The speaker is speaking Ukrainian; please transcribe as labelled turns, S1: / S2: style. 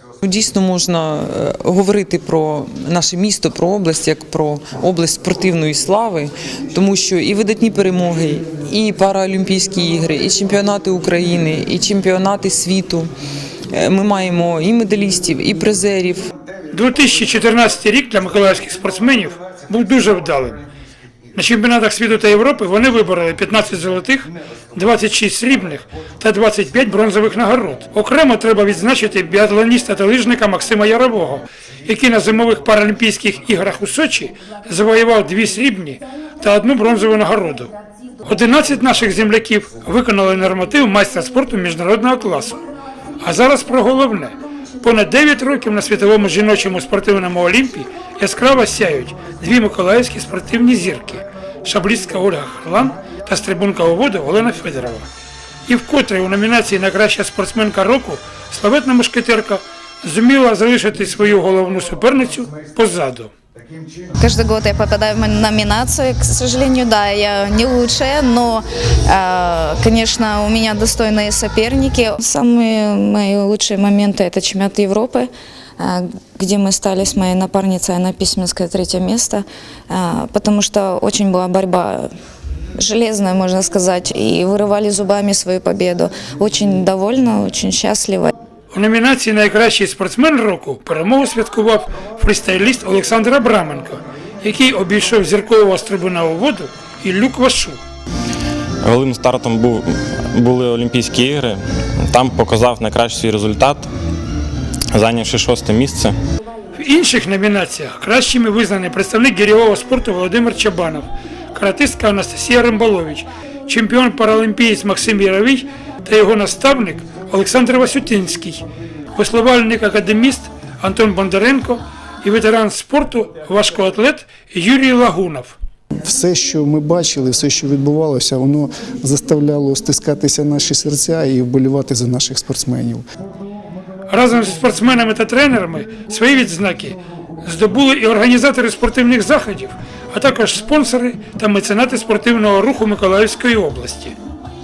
S1: Дійсно можна е, говорити про наше місто, про область як про область спортивної слави, тому що і видатні перемоги, і Паралімпійські ігри, і чемпіонати України, і чемпіонати світу. Е, Ми маємо і медалістів, і призерів.
S2: 2014 рік для миколаївських спортсменів був дуже вдалим. На чемпіонатах світу та Європи вони вибороли 15 золотих, 26 срібних та 25 бронзових нагород. Окремо треба відзначити біатлоніста та лижника Максима Ярового, який на зимових паралімпійських іграх у Сочі завоював дві срібні та одну бронзову нагороду. 11 наших земляків виконали норматив майстра спорту міжнародного класу. А зараз про головне. Понад 9 років на світовому жіночому спортивному олімпі яскраво сяють дві миколаївські спортивні зірки шаблістка Ольга Харлан та стрибунка у воду Олена Федорова. І вкотре у номінації на краща спортсменка року славетна мушкетерка зуміла залишити свою головну суперницю позаду.
S3: Каждый год я попадаю в номинации, к сожалению, да, я не лучшая, но, э, конечно, у меня достойные соперники. Самые мои лучшие моменты – это чемпионат Европы, э, где мы стали с моей напарницей Анной Письменской третье место, э, потому что очень была борьба железная, можно сказать, и вырывали зубами свою победу. Очень довольна, очень счастлива.
S2: У номінації Найкращий спортсмен року перемогу святкував фристайліст Олександр Абраменко, який обійшов зіркового стрибуна у воду Іллю Квашу.
S4: Головним стартом був, були Олімпійські ігри. Там показав найкращий свій результат, зайнявши шосте місце.
S2: В інших номінаціях кращими визнаний представник гірьового спорту Володимир Чабанов, каратистка Анастасія Римбалович, чемпіон паралімпієць Максим Яровій та його наставник Олександр Васютинський, веслувальник академіст Антон Бондаренко і ветеран спорту важкоатлет Юрій Лагунов.
S5: Все, що ми бачили, все, що відбувалося, воно заставляло стискатися наші серця і вболівати за наших спортсменів.
S2: Разом зі спортсменами та тренерами свої відзнаки здобули і організатори спортивних заходів, а також спонсори та меценати спортивного руху Миколаївської області.